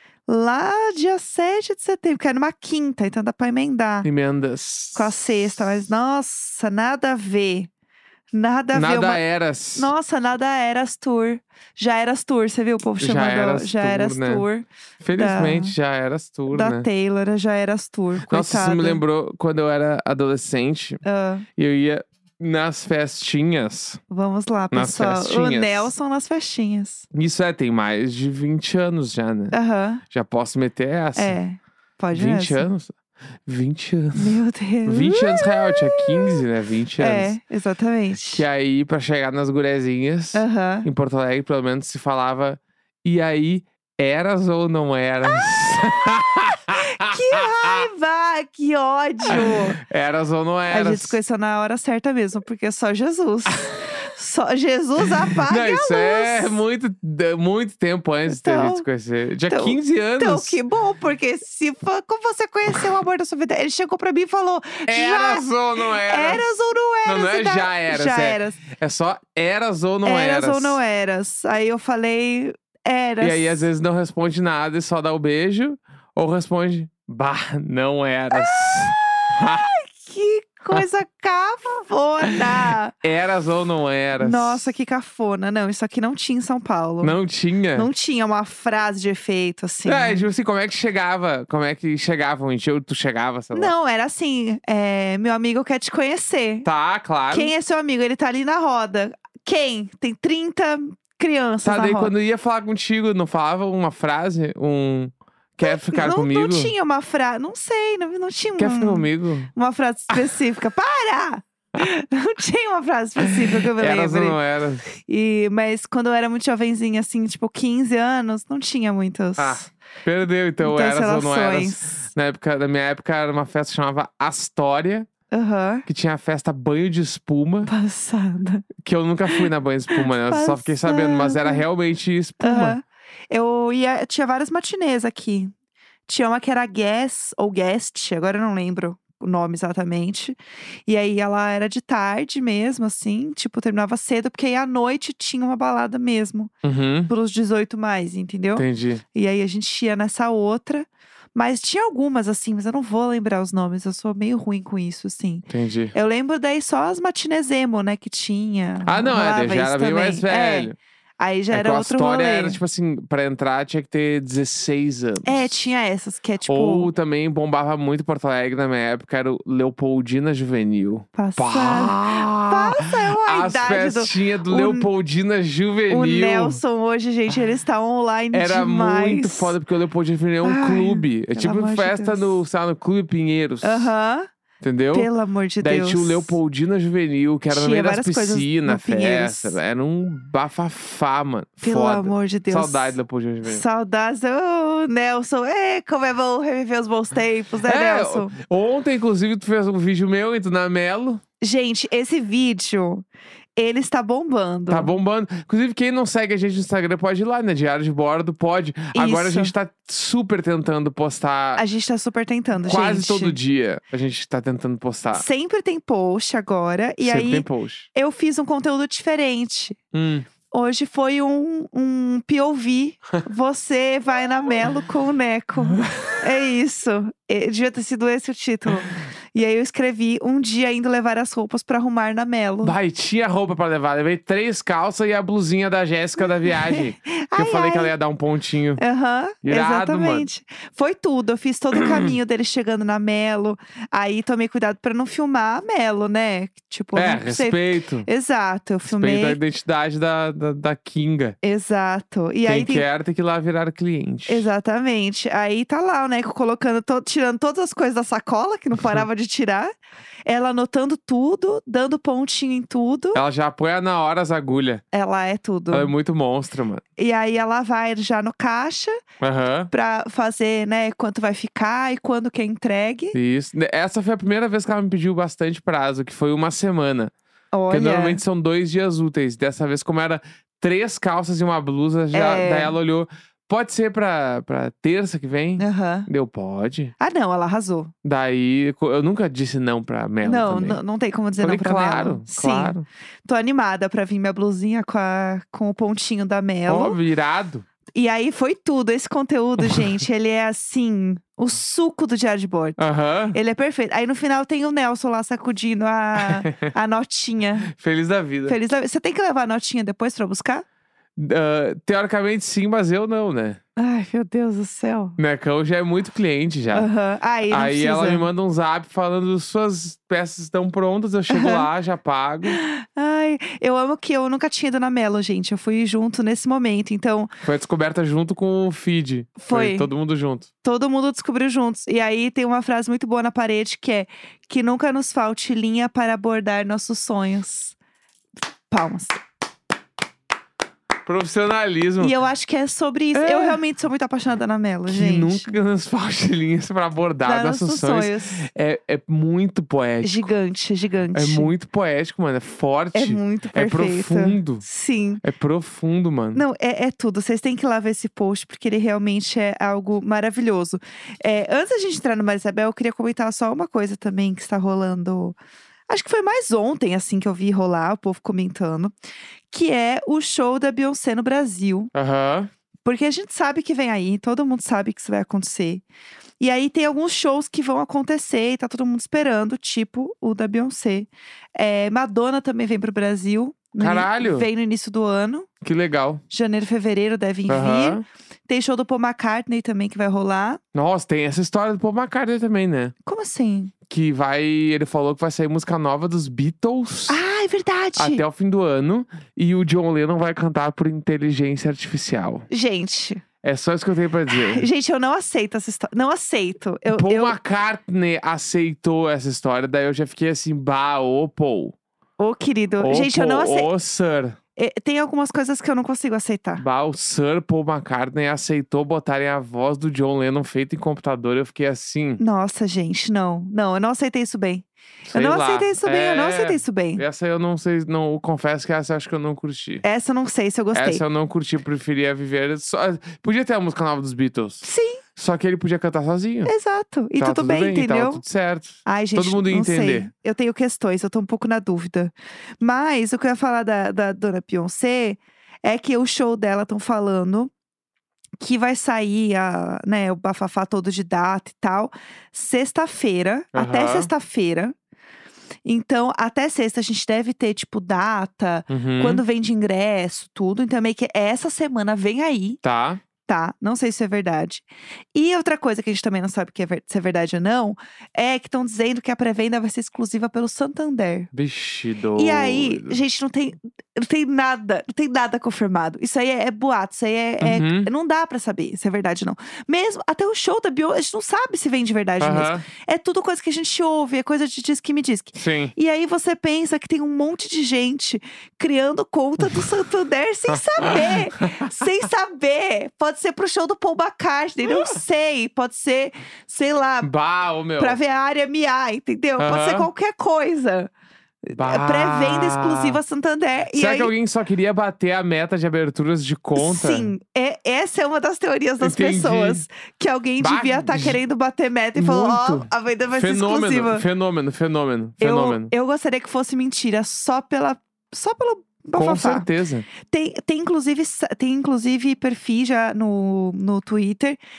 Lá dia 7 de setembro, que é numa quinta, então dá pra emendar Emendas. com a sexta, mas nossa, nada a ver. Nada a ver. Nada é. uma- eras. Nossa, nada eras tour. Já eras tour, você viu o povo Já chamando? eras já tour, eras né? tour. Felizmente já eras tour, da né? Taylor, já eras tour. Nossa, isso me coitada. lembrou quando eu era adolescente Ah, e eu ia nas festinhas. vamos lá, Nas pessoal. o festinhas. Nelson nas festinhas. Isso é, tem mais de 20 anos já, né? Aham. Já posso meter essa. É. Pode 20 nessa. anos? 20 anos. Meu Deus. 20 anos real, tinha 15, né? 20 anos. É, exatamente. Que Ah! aí, pra chegar nas gurezinhas, Aham. em Porto Alegre, pelo menos, se falava. E aí, eras ou não eras? Que raiva! Que ódio! eras ou não A eras? gente se conheceu na hora certa mesmo, porque só Jesus. só Jesus apaga não, isso a luz. é muito, de- muito tempo antes da Então- gente se conhecer. Já então- 15 anos. Então, que bom, porque se for, como você conheceu o amor da sua vida, ele chegou pra mim e falou: já Eras ou não eras? eras ou não eras? Não, não é E da- já eras, Já é eras. É só eras ou não eras eras. ou não eras. Aí eu falei: eras. E aí, às vezes, não responde nada e só dá o beijo. Ou responde, bah, não eras. Ah! Que coisa cafona! Eras ou não eras? Nossa, que cafona. Não, isso aqui não tinha em São Paulo. Não tinha. Não tinha uma frase de efeito, assim. É, tipo assim, como é que chegava? Como é que chegavam? em ti? Ou tu chegava, sei lá. Não, era assim, é, meu amigo quer te conhecer. Tá, claro. Quem é seu amigo? Ele tá ali na roda. Quem? Tem 30 crianças tá, na daí roda. quando ia falar contigo, não falava uma frase? Um. Quer ficar não, comigo? não tinha uma frase, não sei, não, não tinha Quer um- ficar comigo? uma frase específica. Para! Não tinha uma frase específica que eu me Eras ou lembre. não eras? E, mas quando eu era muito jovenzinha, assim, tipo 15 anos, não tinha muitos, Ah, Perdeu, então, muitas eras ou não eras. relações. Na, época, na minha época era uma festa que chamava Astoria, Aham. que tinha a festa banho de espuma, Passada. que eu nunca fui na banho de espuma, né? Eu só fiquei sabendo, mas Passada. era realmente espuma. Aham. Eu ia. Tinha várias matinês aqui. Tinha uma que era Guess ou Guest, agora eu não lembro o nome exatamente. E aí ela era de tarde mesmo, assim, tipo, terminava cedo, porque aí à noite tinha uma balada mesmo, Uhum, pros 18 mais, entendeu? Entendi. E aí a gente ia nessa outra. Mas tinha algumas, assim, mas eu não vou lembrar os nomes, eu sou meio ruim com isso, assim. Entendi. Eu lembro daí só as matinês emo, né, que tinha. Ah, não, é, rolava daí isso já era bem também. mais É, velho. aí já É que era a outro história rolê. era, tipo assim, pra entrar tinha que ter 16 anos. É, tinha essas que é tipo. Ou também bombava muito Porto Alegre na minha época, era o Leopoldina Juvenil. Passar. Pá! Passa é uma As idade do. festinhas do, o- Leopoldina Juvenil. O Nelson hoje, gente, ele está online Era demais. muito foda, porque o Leopoldina Juvenil é um Ai, clube. É pelo tipo amor de festa Deus. no, sei lá, no Clube Pinheiros. Aham, Entendeu? pelo amor de Daí Deus. tinha o Leopoldina Juvenil, que era no Tinha meio das várias coisas no piscinas, Pinheiros. festa. Era um bafafá, mano. Pelo foda. amor de Deus. Saudade do Leopoldina Juvenil. Saudades. Ô, Nelson. É, como é bom reviver os bons tempos, né, É, Nelson? Ontem, inclusive, tu fez um vídeo meu e tu na Melo. Gente, esse vídeo, ele está bombando. Tá bombando. Inclusive, quem não segue a gente no Instagram pode ir lá, né? Diário de Bordo, pode. Agora a Isso. gente tá super tentando postar A gente tá super tentando, quase gente. todo dia. A gente tá tentando postar. Sempre tem post agora. E Sempre aí, tem post. eu fiz um conteúdo diferente. Hum. Hoje foi um, um POV. Você vai na Melo com o Neco. É isso. É, Devia ter sido esse o título. E aí eu escrevi um dia indo levar as roupas pra arrumar na Melo. Vai, tinha roupa pra levar. Levei três calças e a blusinha da Jéssica da viagem. que eu Ai, falei que ai. ela ia dar um pontinho. Aham, Irado, exatamente. Foi tudo. Eu fiz todo o caminho dele chegando na Melo. Aí tomei cuidado pra não filmar a Melo, né? Tipo, eu é, não sei- respeito. Exato, eu Respeito à filmei. identidade da, da, da Kinga. Exato. E quem aí tem quer tem que ir lá virar cliente. Exatamente. Aí tá lá o Neco colocando, to- tirando todas as coisas da sacola, que não parava de tirar. Ela anotando tudo, dando pontinho em tudo. Ela já apoia na hora as agulhas. Ela é tudo. Ela é muito monstra, mano. E aí ela vai já no caixa Aham. pra fazer, né, quanto vai ficar e quando que é entregue. Isso. Ne- Essa foi a primeira vez que ela me pediu bastante prazo, que foi uma semana. Olha. Porque normalmente são dois dias úteis. Dessa vez, como era três calças e uma blusa. Já, É. Daí ela olhou. Pode ser pra, pra terça que vem? Aham. Deu, pode. Ah, não, ela arrasou. Daí, co- eu nunca disse não pra Mel não, também. não, não tem como dizer Falei, não pra claro, Melo. Sim, claro. tô animada pra vir minha blusinha com, a- com o pontinho da Melo. Ó, virado. E aí foi tudo. Esse conteúdo, gente, ele é assim, o suco do diário de bordo. Aham. Ele é perfeito. Aí no final tem o Nelson lá sacudindo a, a notinha. Feliz da vida. Feliz da... Você tem que levar a notinha depois pra buscar? Ah, teoricamente sim, mas eu não, né? Ai, meu Deus do céu. Necão Necão já é muito cliente já. Aham. Aí, não Aí ela precisa. me manda um zap falando suas peças estão prontas, eu chego lá, já pago. Ai, eu amo que eu nunca tinha ido na Melo, gente. Eu fui junto nesse momento. Então, Foi a descoberta junto com o feed. Foi. todo mundo junto. todo mundo descobriu juntos. E aí tem uma frase muito boa na parede que é: Que nunca nos falte linha para abordar nossos sonhos. Palmas. Profissionalismo. E eu acho que é sobre isso. É. Eu realmente sou muito apaixonada na Melo, que gente. nunca nos falte linhas pra abordar Dar nossos nossos sonhos. sonhos. É, é muito poético. Gigante, gigante. É muito poético, mano. É forte. É muito é perfeito. profundo. Sim. É profundo, mano. Não, é, é tudo. Vocês têm que ir lá ver esse post, porque ele realmente é algo maravilhoso. É, antes da gente entrar no Marisabel, eu queria comentar só uma coisa também que está rolando. Acho que foi mais ontem, assim, que eu vi rolar o povo comentando, que é o show da Beyoncé no Brasil. Aham. Porque a gente sabe que vem aí, todo mundo sabe que isso vai acontecer. E aí tem alguns shows que vão acontecer e tá todo mundo esperando, tipo o da Beyoncé. É, Madonna também vem pro Brasil. no ini- Caralho! Vem no início do ano. Que legal. Janeiro, fevereiro devem vir. Aham. Tem show do Paul McCartney também que vai rolar. Nossa, tem essa história do Paul McCartney também, né? Como assim? Que vai. Ele falou que vai sair música nova dos Beatles Ah, é verdade! até o fim do ano. E o John Lennon vai cantar por inteligência artificial. Gente, É só isso que eu tenho pra dizer. gente, eu não aceito essa história. Não aceito. Eu, Paul eu... McCartney aceitou essa história, daí eu já fiquei assim, bah, ô Paul. Ô, querido. Ô, gente, eu não aceito. Paul, Ô, Sir. Eh, Tem algumas coisas que eu não consigo aceitar. Bah, o Sir Paul McCartney aceitou botarem a voz do John Lennon feita em computador. Eu fiquei assim. Nossa, gente, não. Não, eu não aceitei isso bem. sei eu não lá. aceitei isso bem, eu não É, aceitei isso bem. Essa eu não sei, não, eu confesso que essa eu acho que eu não curti. Essa eu não sei se eu gostei. É. Essa eu não curti, eu preferia viver. Só... Podia ter a música nova dos Beatles. Sim, Só que ele podia cantar sozinho. exato. E tá Tava tudo, bem, entendeu? Tava Tá tudo então, certo. Ai, gente, Todo mundo ia não sei. entender. Eu tenho questões, eu tô um pouco na dúvida. Mas o que eu ia falar da, da dona Beyoncé é que o show dela estão falando que vai sair a, né, o bafafá todo de data e tal, sexta-feira, até Aham. sexta-feira. Então, até sexta a gente deve ter tipo data, Uhum. quando vende ingresso, tudo. Então meio que essa semana vem aí, Tá. Tá, não sei se é verdade. E outra coisa que a gente também não sabe que é ver- se é verdade ou não, é que estão dizendo que a pré-venda vai ser exclusiva pelo Santander. Vixe, E aí, doido. gente, não tem, não tem nada, não tem nada confirmado. Isso aí é, é boato, isso aí é. é- Uhum. não dá pra saber se é verdade ou não. Mesmo até o show da Bio, a gente não sabe se vem de verdade mesmo. Aham. É tudo coisa que a gente ouve, é coisa de diz que me diz. Sim. E aí você pensa que tem um monte de gente criando conta do Santander sem saber. sem saber. Pode ser pro show do Paul McCartney, não sei. Pode ser, sei lá, Bah, ô meu. pra ver a área MIA, entendeu? Pode ser Aham. qualquer coisa. É Bah. Pré-venda exclusiva Santander. e Será aí, que alguém só queria bater a meta de aberturas de conta? Sim, é, essa é uma das teorias das Entendi. pessoas. Que alguém Bah, devia estar gi- querendo bater meta e falou: ó, Muito. a venda vai ser exclusiva. Fenômeno, fenômeno, fenômeno, fenômeno. Eu, eu gostaria que fosse mentira, só pela. Só pelo Com bafafá. certeza. Tem, tem, inclusive, sa- tem inclusive perfis já no, no Twitter,